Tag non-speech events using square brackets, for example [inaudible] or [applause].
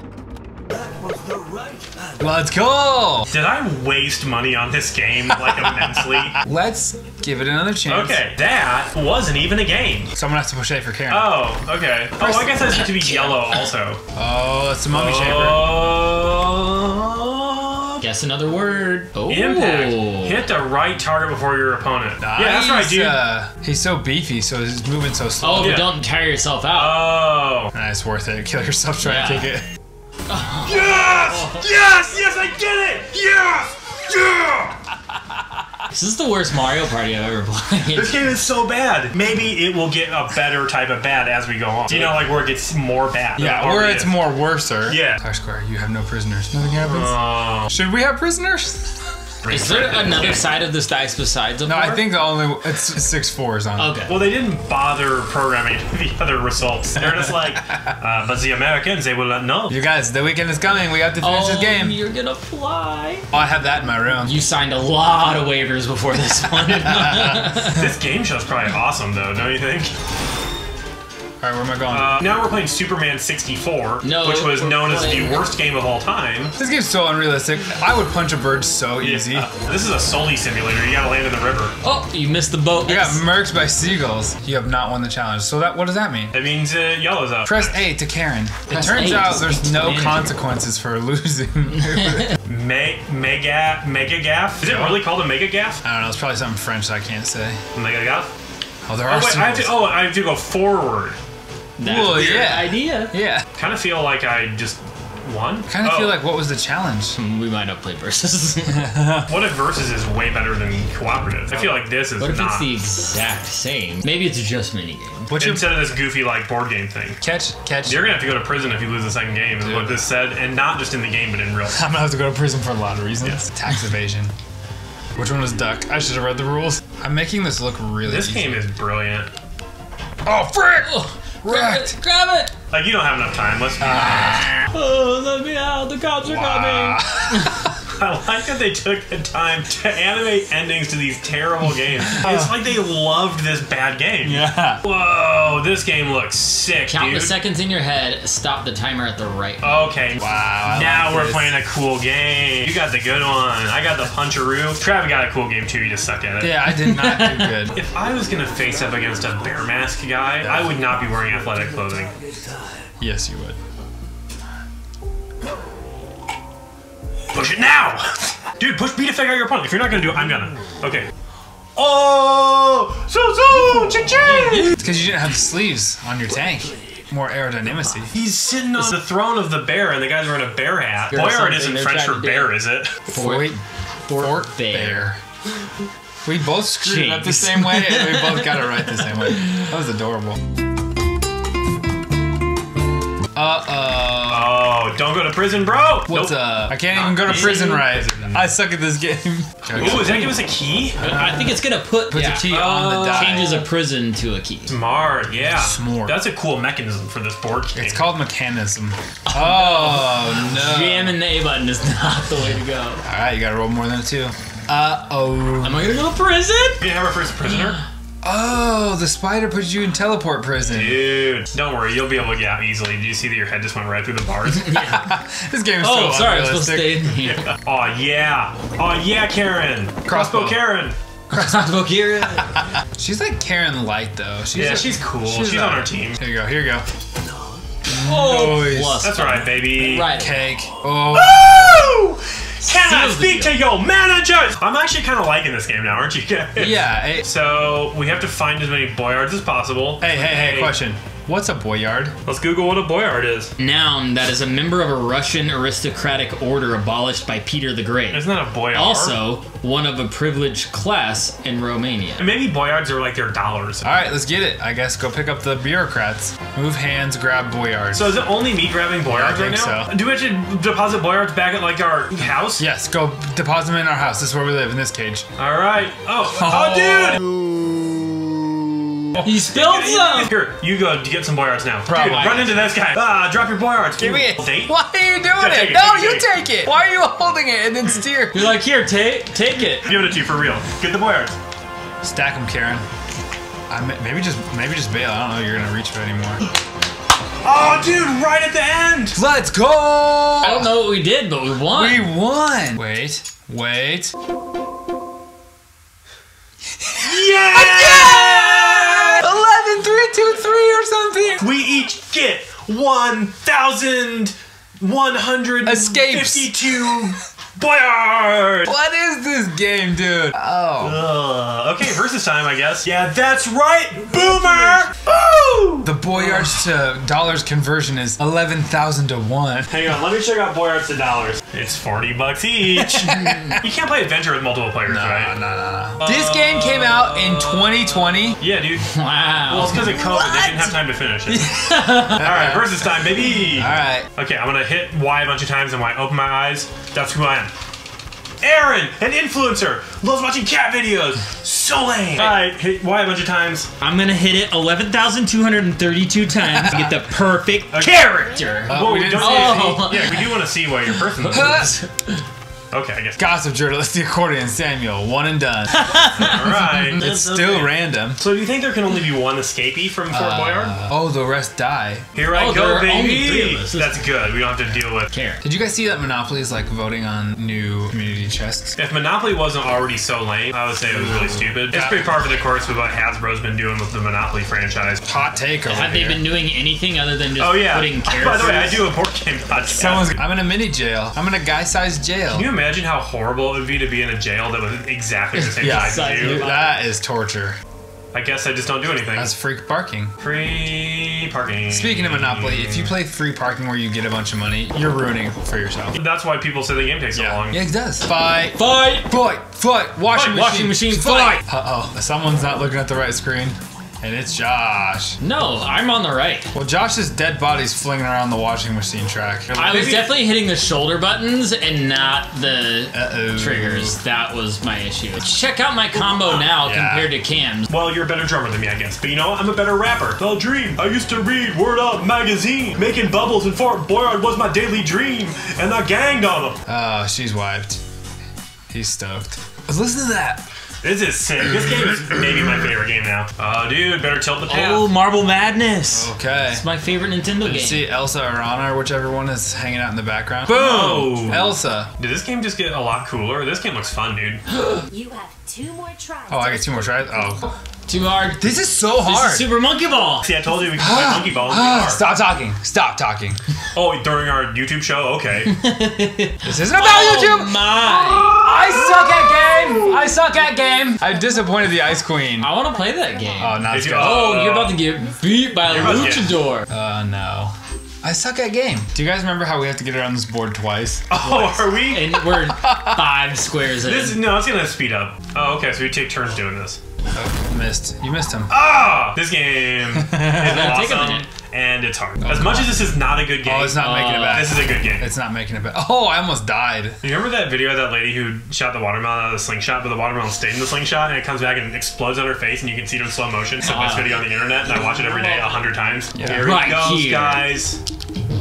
Let's go! Did I waste money on this game like immensely? [laughs] Let's give it another chance. Okay, that wasn't even a game. Someone has to push A for Karen. Oh, okay. Oh, I guess that's supposed to be [laughs] yellow also. Oh, that's the mummy shaper. Oh. Guess another word. Oh. Impact. Hit the right target before your opponent. Yeah, that's right, Nice, dude. Uh, he's so beefy, so he's moving so slow. Oh, Yeah. but don't tire yourself out. Oh. Nah, it's worth it. Kill yourself trying to Yeah. take it. Yes! Yes! Yes, I get it! Yes! Yeah! this is the worst Mario Party I've ever played. This game is so bad. Maybe it will get a better type of bad as we go on. Do you know, like where it gets more bad. Yeah, than it or it's is. more worser. Yeah. Star Square, you have no prisoners. Nothing happens. Oh. Should we have prisoners? Is there another side of this dice besides a No, four? I think the only it's six fours on. it. Okay. Well, they didn't bother programming [laughs] the other results. They're just like, [laughs] uh, but the Americans, they will not know. You guys, the weekend is coming. We have to finish oh, this game. you're gonna fly. Oh, I have that in my room. You signed a lot of waivers before this one. [laughs] This game show's probably awesome, though, don't you think? All right, where am I going? Uh, now we're playing Superman 64, No, which was we're known as the worst game of all time. this game's so unrealistic. I would punch a bird so easy. Uh, this is a Sully simulator. You gotta land in the river. Oh, you missed the boat. I got murked by seagulls. You have not won the challenge. So that what does that mean? That means uh, yellow's up. Press A to Karen. It Press turns A out there's no manager. consequences for losing. [laughs] Me- mega mega gaff. Is it really called a mega gaff? I don't know. It's probably something French that I can't say. Mega gaff. Oh, there Oh are wait, I have to. Oh, I have to go forward. That's Well, weird yeah. idea. Yeah. Kind of feel like I just won. Kind of Oh, feel like what was the challenge? Hmm, we might have played versus. [laughs] What if versus is way better than cooperative? I feel like this is what if not. it's the exact same? Maybe it's just minigame. What's your Instead of this goofy like board game thing. catch? Catch. You're gonna have to go to prison if you lose the second game, is what this said, and not just in the game, but in real. Life. [laughs] I'm gonna have to go to prison for a lot of reasons. Tax evasion. Which one was duck? I should have read the rules. I'm making this look really. This easy. game is brilliant. Oh frick! Oh, grab it! Grab it! Like you don't have enough time. Let's. Go. Ah. Oh, let me out! The cops are coming! [laughs] [laughs] I like that they took the time to animate endings to these terrible games. [laughs] It's like they loved this bad game. Yeah. Whoa, this game looks sick, Count dude. the seconds in your head. Stop the timer at the right. Okay. Wow. I Now like we're this. playing a cool game. You got the good one. I got the puncheroo. Travis got a cool game too. You just suck at it. Yeah, I did not do [laughs] good. If I was gonna face up against a bear mask guy, I would not be wearing athletic clothing. yes, you would. Push it now! Dude, push B to figure out your opponent. If you're not gonna do it, I'm gonna. Okay. Oh! So so! Ching It's because you didn't have sleeves on your tank. More aerodynamicy. He's sitting on the throne of the bear, and the guy's wearing a bear hat. Boyard isn't French for bear, is it? Fort, Fort Bear. We both screwed it up the same way, and we both got it right the same way. [laughs] That was adorable. Uh oh. Oh, don't go to prison, bro! What's Nope. up? I can't even go to prison right. I suck at this game. [laughs] Ooh, is that give us a key? I think it's gonna put Put yeah, the key on the die. changes a prison to a key. Smart, yeah. Smart. That's a cool mechanism for this board game. It's called mechanism. Oh [laughs] no. Jamming the A button is [laughs] not the way to go. All right, you gotta roll more than a two. Uh oh. Am I gonna go to prison? We have our first prisoner. [gasps] Oh, the spider puts you in teleport prison. Dude, don't worry, you'll be able to get out easily. Did you see that your head just went right through the bars? [laughs] [laughs] This game is Oh, so sorry, I was supposed to stay in here. [laughs] oh yeah, oh yeah, Karen. Crossbow, Karen. Crossbow. Karen. She's like Karen Light though. She's Yeah, a- she's cool. She's, a- on our team. Here you go. Here you go. Oh, Nice. That's right, baby. Right. Cake. Oh. Woo! Can I speak to your managers? I'm actually kind of liking this game now, aren't you guys? [laughs] Yeah. Hey, So we have to find as many boyards as possible. hey, hey, hey. Question. What's a boyard? Let's Google what a boyard is. Noun that is a member of a Russian aristocratic order abolished by Peter the Great. Isn't that a boyard? Also, one of a privileged class in Romania. maybe boyards are like their dollars. All right, let's get it. I guess go pick up the bureaucrats. Move hands, grab boyards. So is it only me grabbing boyards I right think now? so. Do we have to deposit boyards back at like our house? yes, go deposit them in our house. This is where we live in this cage. All right. Oh, oh, oh. dude. He spilled some! Here, you go to get some boyards now. Probably. Dude, run into this guy. Ah, drop your boyards. Give me it. Date? Why are you doing Yeah, it? it, No, take you take take it. Why are you holding it and then steer? You're like, here, take take it. Give it to you for real. Get the boyards. Stack them, Karen. I may- maybe just maybe just bail. I don't know. if You're gonna reach for it anymore. [gasps] Oh, dude, right at the end. Let's go! I don't know what we did, but we won. We won. Wait, wait. Yeah! 11, 3, 2, 3 or something. We each get 1,152 Escapes. [laughs] boyards. What is this game, dude? Oh. Uh, okay, versus time, I guess. Yeah, that's right, Boomer! Woo! The boyards to dollars conversion is 11,000 to 1. Hang on, let me check out boyards to dollars. It's 40 bucks each. [laughs] you can't play Adventure with multiple players, right? no, no. no. This game came out in 2020. Yeah, dude. [laughs] Wow. Well, it's because of COVID. They didn't have time to finish it. [laughs] All right, versus time, baby. All right. Okay, I'm gonna hit Y a bunch of times, and I open my eyes, that's who I am. Aaron, an influencer, loves watching cat videos. So lame. All right, hit Y a bunch of times. I'm gonna hit it 11,232 times to get the [laughs] perfect character. Uh, Whoa, we we don't see see Oh. Yeah, we do want to see what your person is. [laughs] [laughs] Okay, I guess. Gossip journalist, the accordion, Samuel, one and done. [laughs] All right. It's still random. So do you think there can only be one escapee from Fort Boyard? Uh, oh, the rest die. Here I Oh, there go, are only three baby. of us. That's good. We don't have to deal with. Care. Did you guys see that Monopoly is like voting on new community chests? If Monopoly wasn't already so lame, I would say it was really stupid. It's pretty par for the course with what Hasbro's been doing with the Monopoly franchise. Hot take over Have they here. been doing anything other than just Oh yeah. putting characters? [laughs] By the way, I do a board game podcast. Someone's, I'm in a mini jail. I'm in a guy-sized jail. Can you imagine how horrible it would be to be in a jail that was exactly the same [laughs] Yeah, size as you? Dude, that is torture. I guess I just don't do anything. That's freak parking. Free parking. Speaking of Monopoly, if you play free parking where you get a bunch of money, you're ruining for yourself. That's why people say the game takes so long. Yeah, it does. Fight, Fight! fight, fight. Washing Fight, machine, washing machine, fight. Uh oh, someone's not looking at the right screen, and it's Josh. No, I'm on the right. Well, Josh's dead body's flinging around the washing machine track. I was Maybe- definitely hitting the shoulder buttons and not the Uh-oh. triggers. That was my issue. Check out my combo now Yeah. compared to Cam's. Well, you're a better drummer than me, I guess. But you know what? I'm a better rapper. Well, dream. I used to read Word Up magazine. Making bubbles in Fort Boyard was my daily dream. And I ganged on them. Oh, she's wiped. He's stoked. Listen to that. This is sick. This game is maybe my favorite game now. Oh, dude, better tilt the path. Oh, Marble Madness. Okay. It's my favorite Nintendo game. You See Elsa or Anna or whichever one is hanging out in the background. Oh. Boom! Elsa. Did this game just get a lot cooler? This game looks fun, dude. [gasps] You have two more tries. Oh, I get two more tries. Oh, Too hard. this is so This hard. is Super Monkey Ball. See, I told you we could play Monkey Ball in the Ah, car. Stop talking. Stop talking. [laughs] Oh, during our YouTube show? Okay. [laughs] This isn't about Oh YouTube. my! I suck at game. I suck at game. I disappointed the Ice Queen. I want to play that game. Oh, not Did you- good. Oh, you're about to get beat by a You're about to get- luchador. Uh, no. I suck at game. Do you guys remember how we have to get around this board twice? [laughs] oh, are we? And we're five squares in. This is, no, it's gonna speed up. Oh, okay, so we take turns doing this. Oh, missed. You missed him. Ah! This game [laughs] is gonna take a awesome, and it's hard. As much as this is not a good game, Oh, it's not making it Uh, back. this is a good game. It's not making it back. Oh, I almost died. You remember that video of that lady who shot the watermelon out of the slingshot, but the watermelon stayed in the slingshot, and it comes back and explodes on her face, and you can see it in slow motion. It's the best Ah. video on the internet, and I watch it every day a hundred times. Here Right it goes, here. guys.